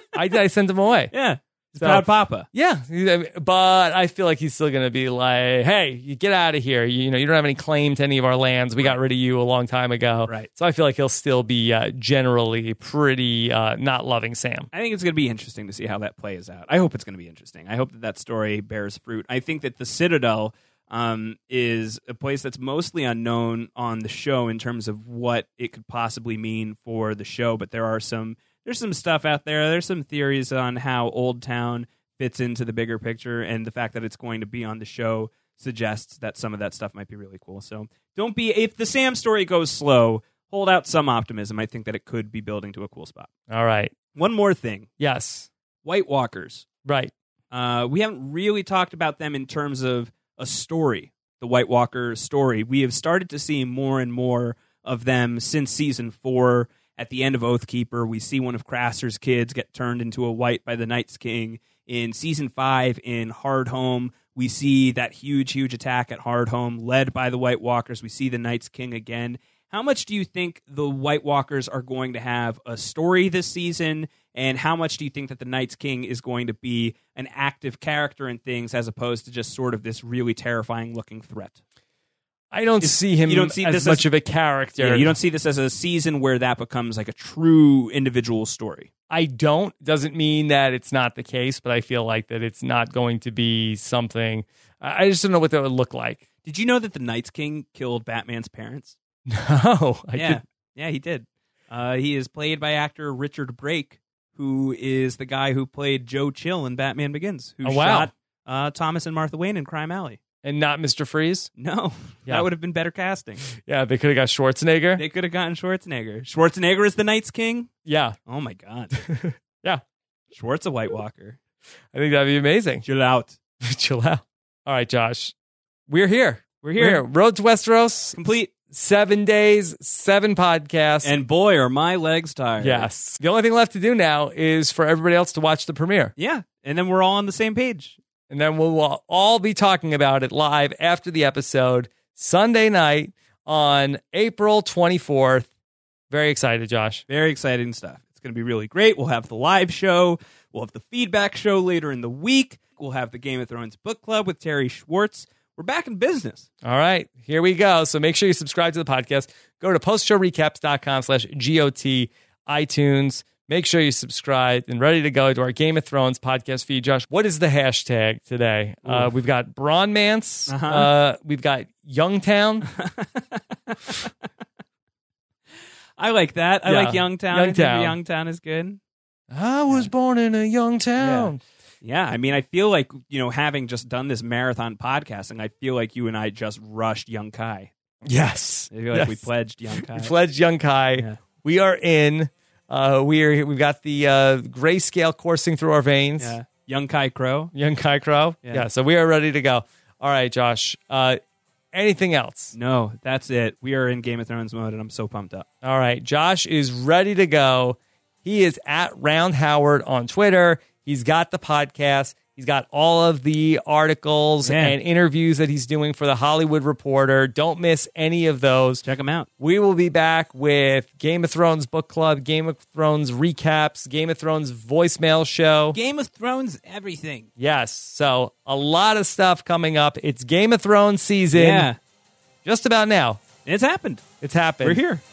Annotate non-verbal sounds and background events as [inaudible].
I, I sent him away. yeah, he's So- proud papa. Yeah, but I feel like he's still going to be like, "Hey, you get out of here. You, you know, you don't have any claim to any of our lands. We got rid of you a long time ago." Right. So I feel like he'll still be uh, generally pretty uh, not loving Sam. I think it's going to be interesting to see how that plays out. I hope it's going to be interesting. I hope that that story bears fruit. I think that the Citadel um, is a place that's mostly unknown on the show in terms of what it could possibly mean for the show, but there are some there's some stuff out there. There's some theories on how Old Town fits into the bigger picture, and the fact that it's going to be on the show suggests that some of that stuff might be really cool. So don't be if the Sam story goes slow. Hold out some optimism. I think that it could be building to a cool spot. All right. One more thing. Yes. White Walkers. Right. Uh, we haven't really talked about them in terms of a story, the White Walker story. We have started to see more and more of them since season four. At the end of Oathkeeper, we see one of Crasser's kids get turned into a white by the Night's King. In season five, in Hard Home, we see that huge, huge attack at Hard Home led by the White Walkers. We see the Night's King again. How much do you think the White Walkers are going to have a story this season? And how much do you think that the Night's King is going to be an active character in things as opposed to just sort of this really terrifying looking threat? I don't Is- see him you don't see as this much as- of a character. Yeah, you don't see this as a season where that becomes like a true individual story. I don't doesn't mean that it's not the case, but I feel like that it's not going to be something. I I just don't know what that would look like. [laughs] Did you know that the Night's King killed Batman's parents? No, I yeah, didn't- yeah, he did. Uh, he is played by actor Richard Brake, who is the guy who played Joe Chill in Batman Begins, who Oh, wow. shot uh, Thomas and Martha Wayne in Crime Alley. [laughs] and not Mr. Freeze. No, Yeah. that would have been better casting. [laughs] Yeah, they could have got Schwarzenegger. They could have gotten Schwarzenegger. Schwarzenegger is the Night's King. yeah, Oh my God. [laughs] Yeah. Schwartz a White Walker. I think that'd be amazing. [laughs] Chill out. Chill out. All right, Josh, we're here. We're We're here. Road to Westeros. Complete. Seven days, seven podcasts. And boy, are my legs tired. yes, the only thing left to do now is for everybody else to watch the premiere, Yeah. And then we're all on the same page. and then we'll all be talking about it live after the episode Sunday night on April twenty fourth. Very excited, Josh. Very exciting stuff. It's going to be really great. We'll have the live show. We'll have the feedback show later in the week. We'll have the Game of Thrones book club with Terry Schwartz. We're back in business. All right, here we go. So make sure you subscribe to the podcast. Go to postshowrecaps.com slash GOT iTunes. Make sure you subscribe and ready to go to our Game of Thrones podcast feed. Josh, what is the hashtag today? Uh, we've got Braun Mance. Uh-huh. Uh, we've got [laughs] Youngtown. I like that. I Yeah. like Youngtown. I think the Youngtown. Youngtown is good. I was born in a young town. Yeah, I mean, I feel like, you know, having just done this marathon podcasting, I feel like you and I just rushed Young Kai. Yes. I feel like we Yes. pledged Young Kai. We pledged Young Kai. Yeah. We are in. Uh, we are. We've got the uh, grayscale coursing through our veins. yeah. Young Kai Crow. Young Kai Crow. Yeah. Yeah. So we are ready to go. All right, Josh. Uh, anything else? No, that's it. We are in Game of Thrones mode, and I'm so pumped up. All right. Josh is ready to go. He is at Round Howard on Twitter. He's got the podcast. He's got all of the articles Yeah. and interviews that he's doing for the Hollywood Reporter. Don't miss any of those. Check them out. We will be back with Game of Thrones book club, Game of Thrones recaps, Game of Thrones voicemail show. Game of Thrones, everything. Yes. So a lot of stuff coming up. It's Game of Thrones season. Yeah, just about now. it's happened. It's happened. We're here.